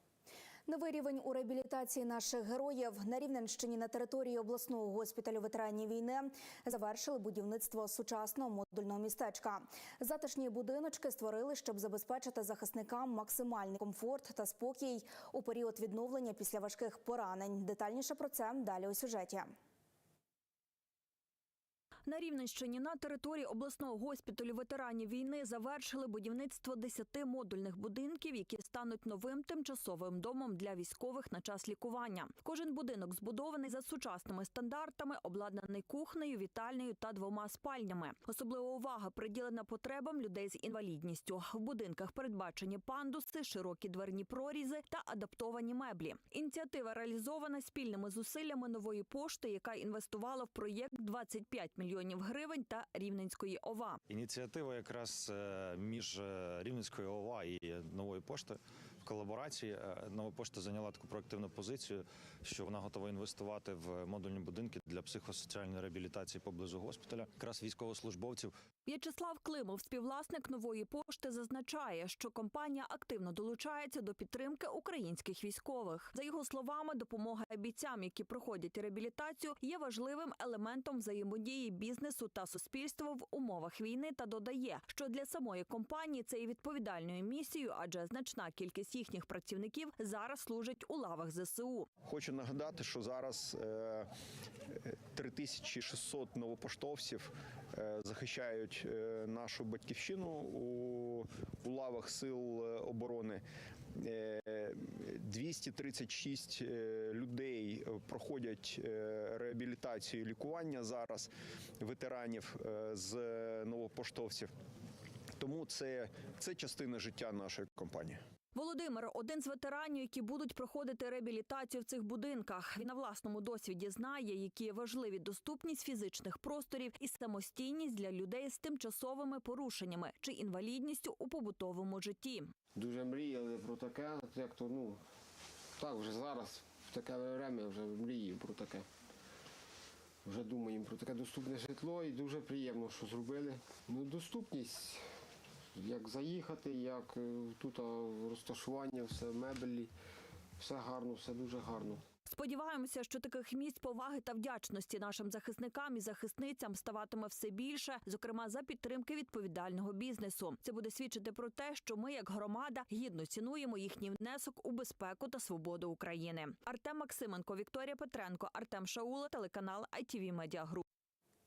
Новий рівень у реабілітації наших героїв на Рівненщині на території обласного госпіталю ветеранів війни завершили будівництво сучасного модульного містечка. Затишні будиночки створили, щоб забезпечити захисникам максимальний комфорт та спокій у період відновлення після важких поранень. Детальніше про це далі у сюжеті. На Рівненщині на території обласного госпіталю ветеранів війни завершили будівництво 10 модульних будинків, які стануть новим тимчасовим домом для військових на час лікування. Кожен будинок збудований за сучасними стандартами, обладнаний кухнею, вітальнею та двома спальнями. Особлива увага приділена потребам людей з інвалідністю. В будинках передбачені пандуси, широкі дверні прорізи та адаптовані меблі. Ініціатива реалізована спільними зусиллями нової пошти, яка інвестувала в проєкт 25 мільйонів гривень та Рівненської ОВА. Ініціатива якраз е, між е, Рівненською ОВА і новою поштою колаборації. Е, Нова пошта зайняла таку проактивну позицію, що вона готова інвестувати в модульні будинки для психосоціальної реабілітації поблизу госпіталя, якраз військовослужбовців. В'ячеслав Климов, співвласник нової пошти, зазначає, що компанія активно долучається до підтримки українських військових. За його словами, допомога бійцям, які проходять реабілітацію, є важливим елементом взаємодії бізнесу та суспільства в умовах війни. Та додає, що для самої компанії це є відповідальною місією, адже значна кількість їхніх працівників зараз служить у лавах ЗСУ. Хочу нагадати, що зараз е, е, 3600 новопоштовців е, захищають е, нашу батьківщину у, лавах сил оборони. Е, 236 е, людей проходять реабілітацію і лікування зараз ветеранів з новопоштовців. Тому це, це частина життя нашої компанії. Володимир один з ветеранів, які будуть проходити реабілітацію в цих будинках. Він на власному досвіді знає, які важливі доступність фізичних просторів і самостійність для людей з тимчасовими порушеннями чи інвалідністю у побутовому житті. Дуже мріяли про таке, як то ну так вже зараз, в таке время вже мріємо про таке. Вже думаємо про таке доступне житло і дуже приємно, що зробили. Ну, доступність, як заїхати, як е, тут розташування, все меблі, все гарно, все дуже гарно. Сподіваємося, що таких місць поваги та вдячності нашим захисникам і захисницям ставатиме все більше, зокрема за підтримки відповідального бізнесу. Це буде свідчити про те, що ми, як громада, гідно цінуємо їхній внесок у безпеку та свободу України. Артем Максименко, Вікторія Петренко, Артем Шаула, телеканал ITV Media Group.